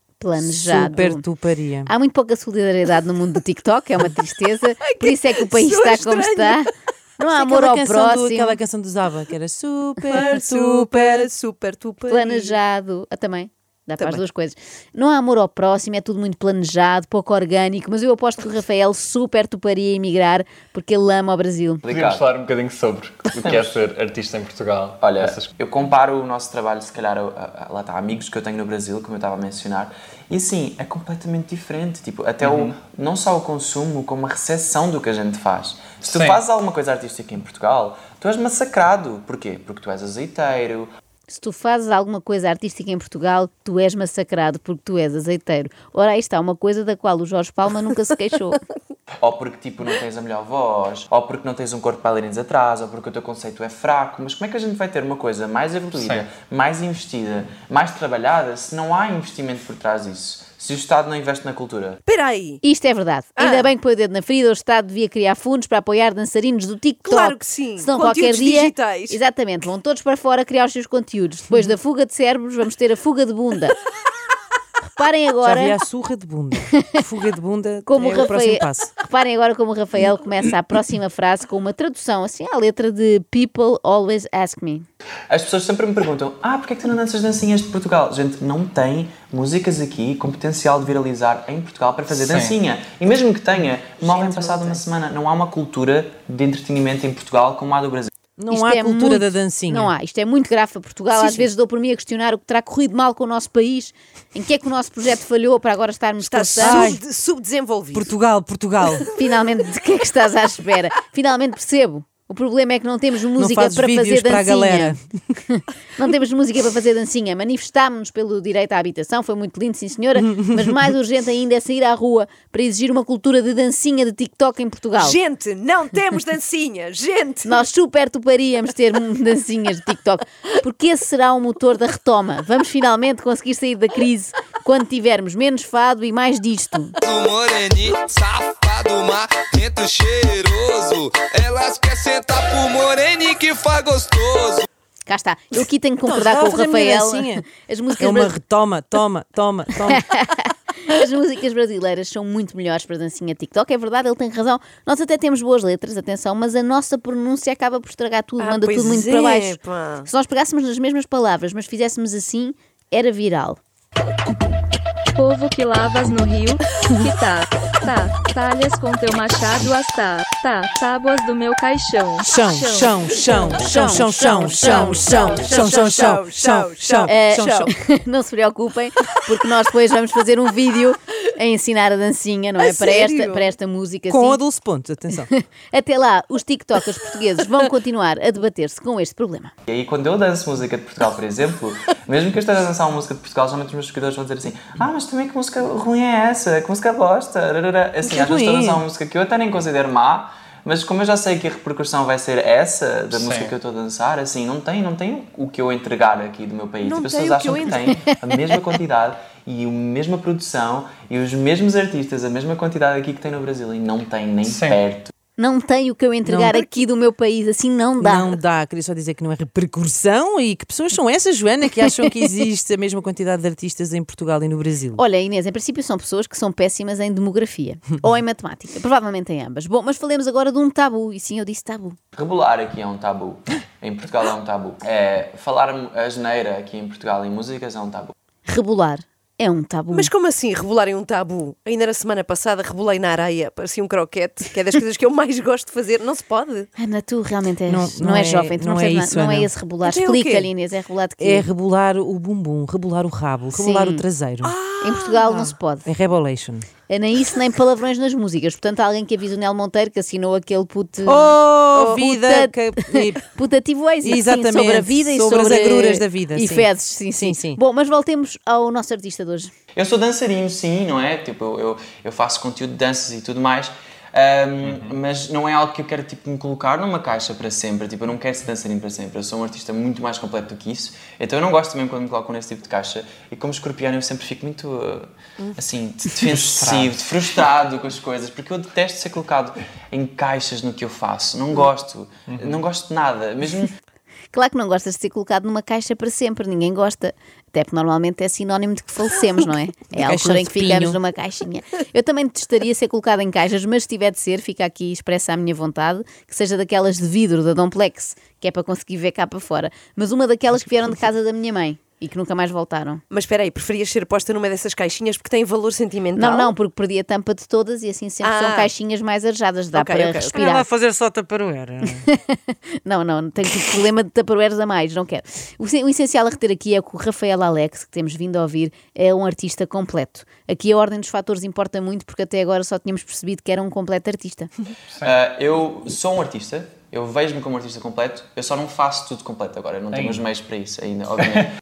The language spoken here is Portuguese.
Planejado. Super tuparia. Há muito pouca solidariedade no mundo do TikTok, é uma tristeza. Por isso é que o país Soa está como está. estranho. Não há Aquela amor ao é canção do- próximo. aquela canção do Zaba, que era super, super, super tuparia. planejado. Ah, também. Dá para as Também. duas coisas. Não há amor ao próximo, é tudo muito planejado, pouco orgânico, mas eu aposto que o Rafael super toparia emigrar porque ele ama o Brasil. Podíamos Ricardo. falar um bocadinho sobre o que é ser artista em Portugal. Olha, Essas- eu comparo o nosso trabalho, se calhar, a, a- lá está, amigos que eu tenho no Brasil, como eu estava a mencionar, e assim, é completamente diferente. Tipo, até Uhum. o, não só o consumo, como a recepção do que a gente faz. Se tu Sim. fazes alguma coisa artística em Portugal, tu és massacrado. Porquê? Porque tu és azeiteiro, Se tu fazes alguma coisa artística em Portugal, tu és massacrado porque tu és azeiteiro. Ora, aí está uma coisa da qual o Jorge Palma nunca se queixou. ou porque tipo não tens a melhor voz, ou porque não tens um corpo para bailarinos atrás, ou porque o teu conceito é fraco. Mas como é que a gente vai ter uma coisa mais evoluída, Sim. mais investida, mais trabalhada, se não há investimento por trás disso? Se o Estado não investe na cultura? Espera aí. Isto é verdade. Ainda bem que põe o dedo na ferida, o Estado devia criar fundos para apoiar dançarinos do TikTok. Claro que sim. Senão qualquer Conteúdos dia. digitais. Exatamente, vão todos para fora criar os seus conteúdos. Depois da fuga de cérebros, vamos ter a fuga de bunda. Reparem Já agora. havia a surra de bunda. Fuga de bunda Como é o o próximo Rafael, passo. reparem agora como o Rafael começa a próxima frase com uma tradução, assim à letra de People Always Ask Me. As pessoas sempre me perguntam: ah, porque é que tu não danças dancinhas de Portugal? Gente, não tem músicas aqui com potencial de viralizar em Portugal para fazer Sim. dancinha. E mesmo que tenha, morrem passado uma semana. Não há uma cultura de entretenimento em Portugal como há do Brasil. Não Isto há é cultura muito- da dancinha. Não há. Isto é muito grave para Portugal. Às vezes dou por mim a questionar o que terá corrido mal com o nosso país, em que é que o nosso projeto falhou para agora estarmos Está tão- sub- subdesenvolvido. Portugal, Portugal. Finalmente, de que é que estás à espera? Finalmente percebo. O problema é que não temos música fazes para fazer vídeos para a dancinha. galera. não temos música para fazer dancinha. Manifestámos-nos pelo direito à habitação, foi muito lindo, sim senhora, mas mais urgente ainda é sair à rua para exigir uma cultura de dancinha de TikTok em Portugal. Gente, não temos dancinha. Gente. Nós super toparíamos ter um dancinhas de TikTok, porque esse será o motor da retoma. Vamos finalmente conseguir sair da crise quando tivermos menos fado e mais disto. Do moreninho, safado, marrento, cheiroso. Elas querem sentar pro moreninho que faz gostoso. Cá está. Eu aqui tenho que Não, concordar Então, já com o vou fazer a minha Rafael. dancinha. As músicas É uma brasi- retoma, toma, toma, toma. As músicas brasileiras são muito melhores para dancinha TikTok, é verdade, ele tem razão. Nós até temos boas letras, atenção, mas a nossa pronúncia acaba por estragar tudo, Ah, manda pois tudo muito é, para baixo. pá. Se nós pegássemos nas mesmas palavras, mas fizéssemos assim, era viral. Povo que lavas no rio, que tá, tá, talhas com teu machado as tá, tá, tábuas do meu caixão. Chão, chão, chão, chão, chão, chão, chão, chão, chão, chão, chão, chão, chão, Eh, chão, chão. não se preocupem, porque nós depois vamos fazer um vídeo a ensinar a dancinha, não é? A Para esta, sério? para esta música. Com sim. a Dulce Pontes, atenção. Até lá, os TikTokers portugueses vão continuar a debater-se com este problema. E aí, quando eu danço música de Portugal, por exemplo, mesmo que eu esteja a dançar uma música de Portugal, geralmente os meus seguidores vão dizer assim: Ah, mas também que música ruim é essa? Que música bosta? Rarara. Assim, Que às vezes estou a ruim. dançar uma música que eu até nem considero má, mas como eu já sei que a repercussão vai ser essa da música que eu estou a dançar, assim, não tem, não tem o que eu entregar aqui do meu país. Não As tem pessoas o acham que eu que têm a mesma quantidade e a mesma produção e os mesmos artistas, a mesma quantidade aqui que tem no Brasil e não tem nem Sim. perto. não tenho o que eu entregar dá. aqui do meu país, assim não dá. Não dá, queria só dizer que não é repercussão e que pessoas são essas, Joana, que acham que existe a mesma quantidade de artistas em Portugal e no Brasil. Olha, Inês, em princípio são pessoas que são péssimas em demografia ou em matemática, provavelmente em ambas. Bom, mas falemos agora de um tabu, e sim, eu disse tabu. Rebolar aqui é um tabu. Em Portugal é um tabu. É, falar a geneira aqui em Portugal em músicas é um tabu. Rebolar é um tabu. Mas como assim rebolarem um tabu? Ainda na semana passada rebolei na areia, parecia um croquete, que é das coisas que eu mais gosto de fazer. Não se pode. Ana, tu realmente és, não, Não- não é, é- jovem, tu não, não é percebes nada. isso, não é Ana. esse rebolar. Então é o quê? Explica-lhe, Inês, é rebolar de quê? É rebolar o bumbum, rebolar o rabo, rebolar Sim. Ah. o traseiro. Em Portugal não se pode. É rebolation. É nem isso, nem palavrões nas músicas. Portanto, há alguém que avisa o Nel Monteiro que assinou aquele put... Oh, vida vida! putativo ex, Exatamente, sobre a vida e sobre, sobre as agruras da vida, E sim. fezes, sim, sim. Sim, sim. Bom, mas voltemos ao nosso artista de hoje. Eu sou dançarino, sim, não é? Tipo, eu, eu, eu faço conteúdo de danças e tudo mais. ahm, Mas não é algo que eu quero tipo, me colocar numa caixa para sempre. Tipo, eu não quero ser dançarino para sempre. Eu sou um artista muito mais completo do que isso. Então eu não gosto mesmo quando me colocam nesse tipo de caixa. E como escorpião, eu sempre fico muito ah, assim, de- defensivo, de frustrado com as coisas. Porque eu detesto ser colocado em caixas no que eu faço. Não gosto. Não gosto de nada. Mesmo Claro que não gostas de ser colocado numa caixa para sempre, ninguém gosta. Até porque normalmente é sinónimo de que falecemos, não é? É a Caixão altura em de que ficamos pinho. numa caixinha. Eu também detestaria ser colocado em caixas, mas se tiver de ser, fica aqui expressa a minha vontade, que seja daquelas de vidro, da Domplex, que é para conseguir ver cá para fora. Mas uma daquelas que vieram de casa da minha mãe e que nunca mais voltaram. Mas espera aí, preferias ser posta numa dessas caixinhas porque tem valor sentimental? Não, não, porque perdi a tampa de todas e assim sempre são Então? Ah. caixinhas mais arejadas, dá Ok, para ok, ok. respirar. fazer só taparoeira. Não, não, tenho tipo problema de taparoeiros a mais, não quero. O, sen- o essencial a reter aqui é que o Rafael Alex, que temos vindo a ouvir, é um artista completo. Aqui a ordem dos fatores importa muito, porque até agora só tínhamos percebido que era um completo artista. Ah, eu sou um artista, eu vejo-me como um artista completo, eu só não faço tudo completo agora, eu não tenho os meios para isso ainda, obviamente.